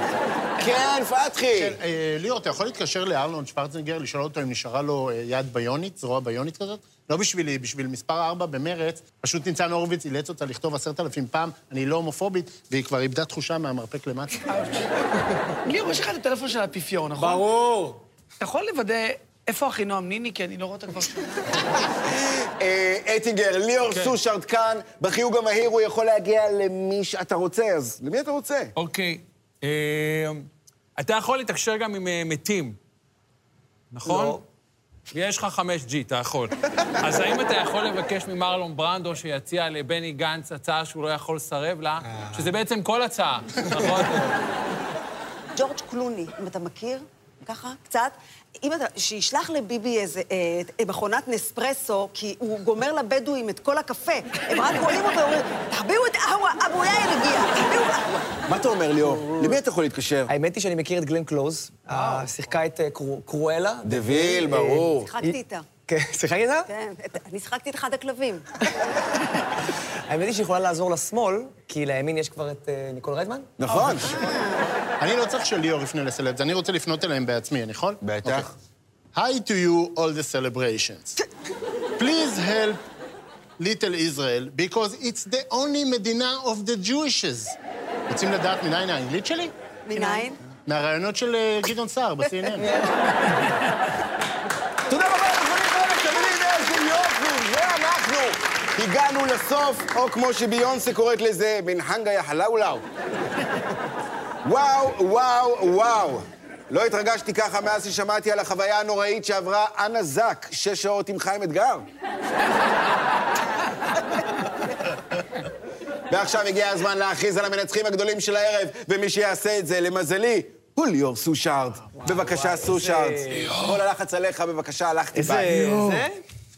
כן, פתחי. כן, אה, ליאור, אתה יכול להתקשר לארלון שוורצנגר, לשאול אותו אם נשארה לו אה, יד ביונית, זרוע ביונית כזאת? לא בשבילי, בשביל מספר 4 במרץ, פשוט ניצן הורוביץ אילץ אותה לכתוב עשרת אלפים פעם, אני לא הומופובית, והיא כבר איבדה תחושה מהמרפק למטה. ליאור, יש לך את הטלפון של האפיפיור, נכון? ברור. אתה יכול לוודא איפה אחינועם ניני? כי אני לא רואה אותה כבר שנה. אה, אטינגר, ליאור סושארד כאן, בחיוג המהיר הוא יכול להגיע למי שאתה רוצה, אז למי אתה רוצה? אוקיי. אה, אתה יכול לתקשר גם עם אה, מתים, נכון? לא. יש לך 5G, אתה יכול. אז האם אתה יכול לבקש ממרלון ברנדו שיציע לבני גנץ הצעה שהוא לא יכול לסרב לה, אה. שזה בעצם כל הצעה, נכון? ג'ורג' קלוני, אם אתה מכיר, ככה, קצת, אם אתה, שישלח לביבי איזה אה, מכונת נספרסו, כי הוא גומר לבדואים את כל הקפה. הם רק רואים אותו ואומרים, תחביאו את אהווה, אבו יאיר הגיע, תחביאו את אהווה. מה אתה אומר, ליאור? למי אתה יכול להתקשר? האמת היא שאני מכיר את גלן קלוז, אה, שיחקה את אה, קרו- קרואלה. דביל, ברור. שיחקתי איתה. כן, שיחקת איתה? כן, את- אני שיחקתי את אחד הכלבים. האמת היא שהיא יכולה לעזור לשמאל, כי לימין יש כבר את אה, ניקול ריידמן. נכון. אני לא צריך שליאור יפנה לסלבס, אני רוצה לפנות אליהם בעצמי, אני יכול? אוקיי. בטח. Hi to you all the celebrations. Please help little Israel, because it's the only מדינה of the Jewishes. רוצים לדעת מניין האנגלית שלי? מניין? מהרעיונות של אה, גדעון סער ב-CNN. תודה רבה לכולם, מקבלים איזה יופי, זה אנחנו. הגענו לסוף, או כמו שביונסה קוראת לזה, מנהנגה יחלאולאו. וואו, וואו, וואו. לא התרגשתי ככה מאז ששמעתי על החוויה הנוראית שעברה אנה זק, שש שעות עם חיים אתגר. ועכשיו הגיע הזמן להכריז על המנצחים הגדולים של הערב, ומי שיעשה את זה, למזלי, הוא ליאור סושארד. בבקשה, סושארד. כל הלחץ עליך, בבקשה, הלכתי איזה... ביי. זה? אה,